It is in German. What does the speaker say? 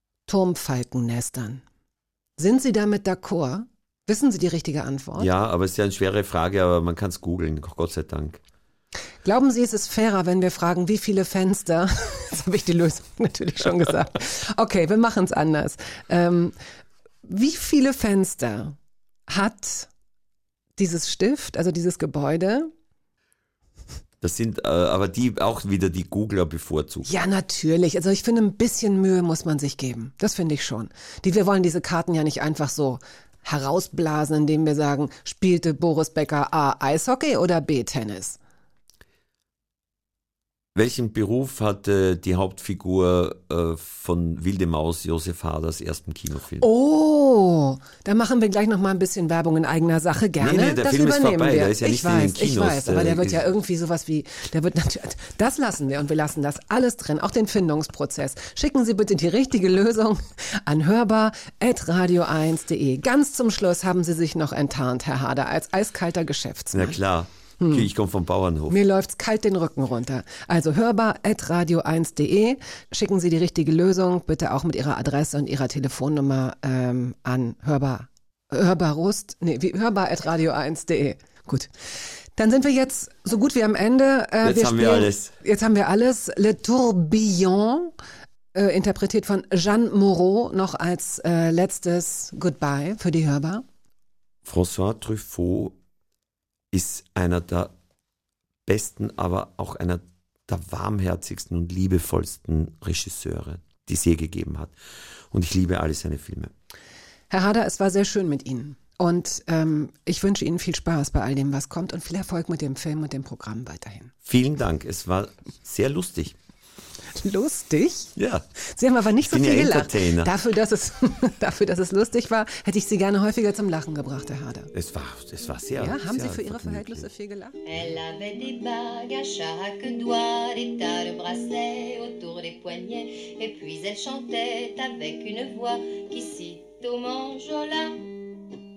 Turmfalkennestern? Sind Sie damit d'accord? Wissen Sie die richtige Antwort? Ja, aber es ist ja eine schwere Frage, aber man kann es googeln, Gott sei Dank. Glauben Sie, es ist fairer, wenn wir fragen, wie viele Fenster? Jetzt habe ich die Lösung natürlich schon gesagt. Okay, wir machen es anders. Ähm, wie viele Fenster hat dieses Stift, also dieses Gebäude. Das sind äh, aber die auch wieder die Googler bevorzugt. Ja, natürlich. Also ich finde, ein bisschen Mühe muss man sich geben. Das finde ich schon. Die, wir wollen diese Karten ja nicht einfach so herausblasen, indem wir sagen, spielte Boris Becker A Eishockey oder B Tennis? Welchen Beruf hatte die Hauptfigur äh, von Wilde Maus, Josef Haders ersten Kinofilm? Oh, da machen wir gleich noch mal ein bisschen Werbung in eigener Sache gerne. Nee, nee, der das Film übernehmen ist vorbei, wir. der ist ja nicht ich weiß, in den Kinos. ich weiß, aber der wird ja irgendwie sowas wie, der wird natürlich, das lassen wir und wir lassen das alles drin, auch den Findungsprozess. Schicken Sie bitte die richtige Lösung an hörbar.radio1.de. Ganz zum Schluss haben Sie sich noch enttarnt, Herr Hader, als eiskalter Geschäftsmann. Na klar. Hm. Ich komme vom Bauernhof. Mir läuft's kalt den Rücken runter. Also hörbar at radio1.de. Schicken Sie die richtige Lösung, bitte auch mit Ihrer Adresse und Ihrer Telefonnummer ähm, an hörbar. Hörbar Rust, nee, wie, hörbar at radio1.de. Gut. Dann sind wir jetzt so gut wie am Ende. Äh, jetzt wir haben spielen, wir alles. Jetzt haben wir alles. Le Tourbillon, äh, interpretiert von Jeanne Moreau, noch als äh, letztes Goodbye für die Hörbar. François Truffaut ist einer der besten, aber auch einer der warmherzigsten und liebevollsten Regisseure, die es je gegeben hat. Und ich liebe alle seine Filme. Herr Hader, es war sehr schön mit Ihnen. Und ähm, ich wünsche Ihnen viel Spaß bei all dem, was kommt und viel Erfolg mit dem Film und dem Programm weiterhin. Vielen Dank. Es war sehr lustig. lustig. Ja. Sie haben aber nicht so viel ja gelacht. Dafür dass, es, dafür, dass es lustig war, hätte ich Sie gerne häufiger zum Lachen gebracht, Herr Hader. Es war, es war sehr. Ja, haben sehr Sie für Ihre Verhältnisse viel gelacht? Elle avait des bagues à chaque doigt, des tas de bracelets autour des poignets, et puis elle chantait avec une voix qui cite au manjola.